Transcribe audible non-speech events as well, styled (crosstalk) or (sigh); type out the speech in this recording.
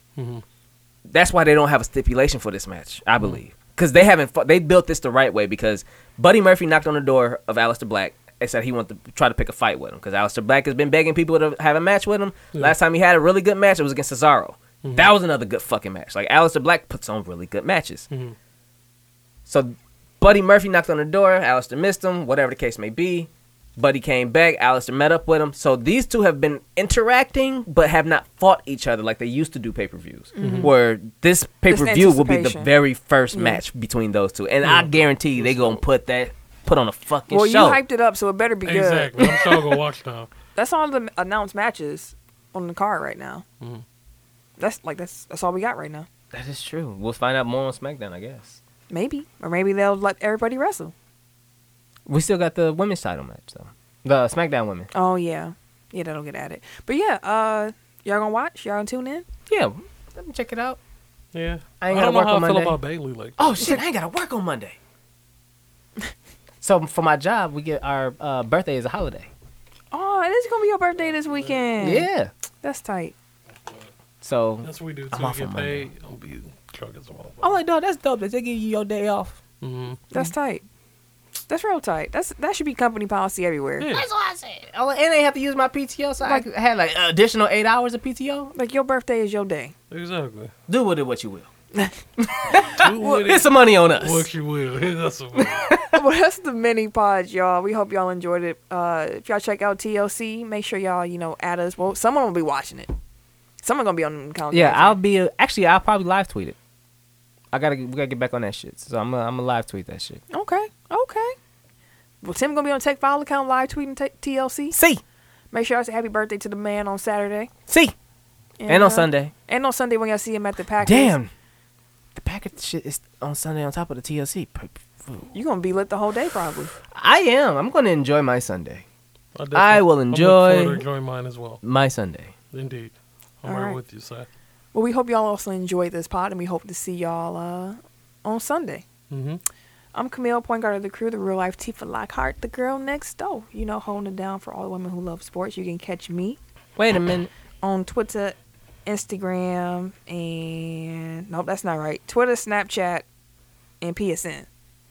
Mhm. That's why they don't have a stipulation for this match, I believe, because they haven't fu- they built this the right way. Because Buddy Murphy knocked on the door of Aleister Black and said he wanted to try to pick a fight with him because Aleister Black has been begging people to have a match with him. Last time he had a really good match, it was against Cesaro. That was another good fucking match. Like Aleister Black puts on really good matches. So Buddy Murphy knocked on the door. Alistair missed him, whatever the case may be. Buddy came back. Alistair met up with him. So these two have been interacting, but have not fought each other like they used to do pay per views. Where this pay per view will be Mm-hmm. the anticipation. very first match between those two, and I guarantee you they gonna put that put on a fucking Well, show. you hyped it up, so it better be good. Exactly. I'm still gonna watch now. That's all the announced matches on the card right now. Mm-hmm. That's like that's that's all we got right now. that is true. We'll find out more on SmackDown, I guess. Maybe or maybe they'll let everybody wrestle. We still got the women's title match though. The SmackDown women. Oh yeah, yeah, that'll get added. But yeah, uh, y'all gonna watch? Y'all gonna tune in? Yeah, let me check it out. Yeah. I I, ain't gotta don't know work how I on feel Monday. about Bailey. Like, Oh shit, I ain't gotta work on Monday. so for my job, we get our uh, birthday is a holiday. Oh, it is gonna be your birthday this weekend. Yeah. that's tight. So that's what we do. I'm Too. off get on Monday. paid. I'll be drunk as well. I'm like, dog, that's dope that they give you your day off. Mm-hmm. That's tight. That's real tight. That's that should be company policy everywhere. Mm-hmm. Yeah. Oh, I'm like, and they have to use my PTO, so I had like an additional eight hours of PTO. Like your birthday is your day. (laughs) (laughs) Exactly. Do with it what you will. Do with Get it some money on us. what you will. (laughs) That's what- (laughs) well, that's the mini pod, y'all. We hope y'all enjoyed it. Uh, if y'all check out TLC, make sure y'all you know add us. Well, someone will be watching it. Someone gonna be on the comments. Yeah, I'll be actually I'll probably live tweet it. I gotta we gotta get back on that shit. So I'm gonna I'm gonna live tweet that shit. Okay, okay. Well, Tim gonna be on Tech File account live tweeting t- TLC. See, Make sure y'all say happy birthday to the man on Saturday see, and on uh, Sunday. And on Sunday when y'all see him at the package. Damn, the packet shit is on Sunday on top of the TLC. you gonna be lit the whole day probably. I am. I'm going to enjoy my Sunday. definitely- I will I'm looking enjoy- forward to enjoy mine as well. My Sunday. Indeed. I'm All right right. with you, sir. Well, we hope y'all also enjoyed this pod, and we hope to see y'all uh, on Sunday. Mm-hmm. I'm Camille, point guard of the crew, the real life Tifa Lockhart, the girl next door. You know, holding it down for all the women who love sports. You can catch me Wait a minute. on Twitter, Instagram, and nope, that's not right. Twitter, Snapchat, and PSN